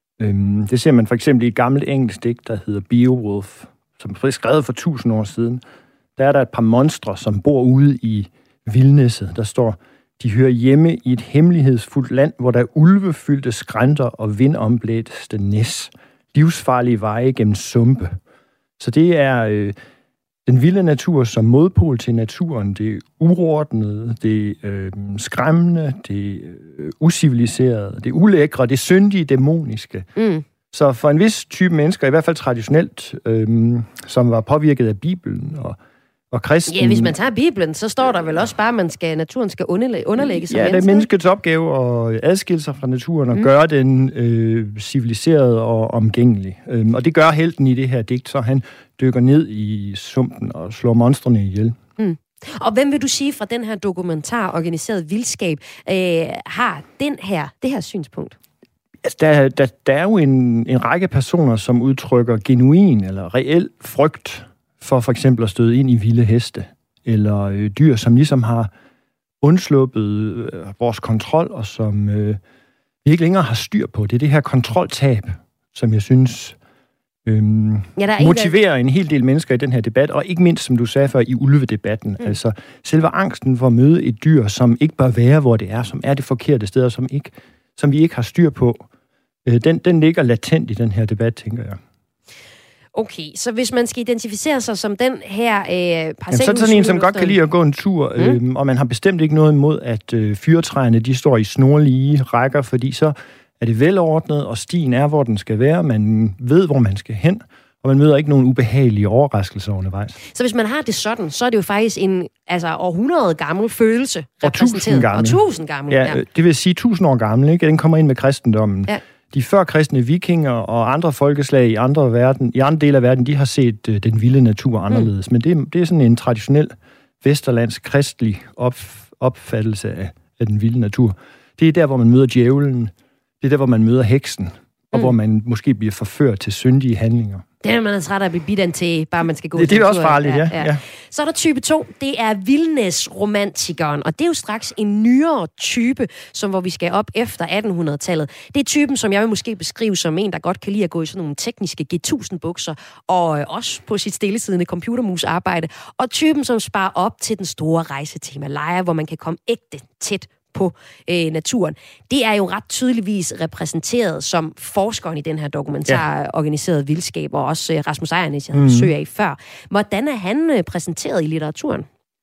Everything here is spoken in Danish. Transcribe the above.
Øhm, det ser man for eksempel i et gammelt engelsk digt, der hedder Beowulf, som blev skrevet for 1000 år siden. Der er der et par monstre, som bor ude i vildnæsset. Der står, de hører hjemme i et hemmelighedsfuldt land, hvor der er ulvefyldte skrænter og vindomblæste næs. Livsfarlige veje gennem sumpe. Så det er øh, den vilde natur som modpol til naturen. Det er uordnet, det er øh, skræmmende, det er øh, usiviliserede, det ulækre, det syndige, dæmoniske. Mm. Så for en vis type mennesker, i hvert fald traditionelt, øh, som var påvirket af Bibelen og, og kristen... Ja, hvis man tager Bibelen, så står der vel også bare, at man skal, naturen skal underlægge, underlægge sig Ja, det er menneskets opgave at adskille sig fra naturen og mm. gøre den øh, civiliseret og omgængelig. Øhm, og det gør helten i det her digt, så han dykker ned i sumpen og slår monstrene ihjel. Mm. Og hvem vil du sige fra den her dokumentar, Organiseret Vildskab, øh, har den her, det her synspunkt? Altså, der, der, der er jo en, en række personer, som udtrykker genuin eller reel frygt for for eksempel at støde ind i vilde heste, eller øh, dyr, som ligesom har undsluppet øh, vores kontrol, og som øh, vi ikke længere har styr på. Det er det her kontroltab, som jeg synes øhm, Ja, der er motiverer en hel del mennesker i den her debat, og ikke mindst, som du sagde før, i ulvedebatten. Mm. Altså selve angsten for at møde et dyr, som ikke bør være, hvor det er, som er det forkerte sted, og som, ikke, som vi ikke har styr på, øh, den, den ligger latent i den her debat, tænker jeg. Okay, så hvis man skal identificere sig som den her øh, Jamen, så er sådan en, som godt kan lide at gå en tur, Mm. mm. øhm, og man har bestemt ikke noget imod, at øh, fyretræerne de står i snorlige rækker, fordi så er det velordnet, og stien er, hvor den skal være. Man ved, hvor man skal hen, og man møder ikke nogen ubehagelige overraskelser undervejs. Så hvis man har det sådan, så er det jo faktisk en altså, århundrede gammel følelse Og tusind repræsenteret. gammel. Og tusind gammel. Ja, øh, det vil sige tusind år gammel, ikke? Den kommer ind med kristendommen. Ja. De førkristne vikinger og andre folkeslag i andre, verden, i andre dele af verden, de har set øh, den vilde natur anderledes. Mm. Men det, det er sådan en traditionel vesterlandsk kristelig op, opfattelse af, af den vilde natur. Det er der, hvor man møder djævlen. Det er der, hvor man møder heksen. Og Mm. hvor man måske bliver forført til syndige handlinger. Det er, man er træt af at blive bidt til, bare man skal gå Det- det er også farligt, ja, ja. Så er der type 2, det er vildnæsromantikeren, og det er jo straks en nyere type, som hvor vi skal op efter 1800-tallet. Det er typen, som jeg vil måske beskrive som en, der godt kan lide at gå i sådan nogle tekniske G1000-bukser, og øh, også på sit stillesiddende computermus-arbejde, og typen, som sparer op til den store rejse til Himalaya, hvor man kan komme ægte tæt på øh, naturen. Det er jo ret tydeligvis repræsenteret som forskeren i den her dokumentar, ja. Organiseret Vildskab, og også øh, Rasmus Ejernes, jeg Mhm. besøg af før. Hvordan er han øh, præsenteret i litteraturen?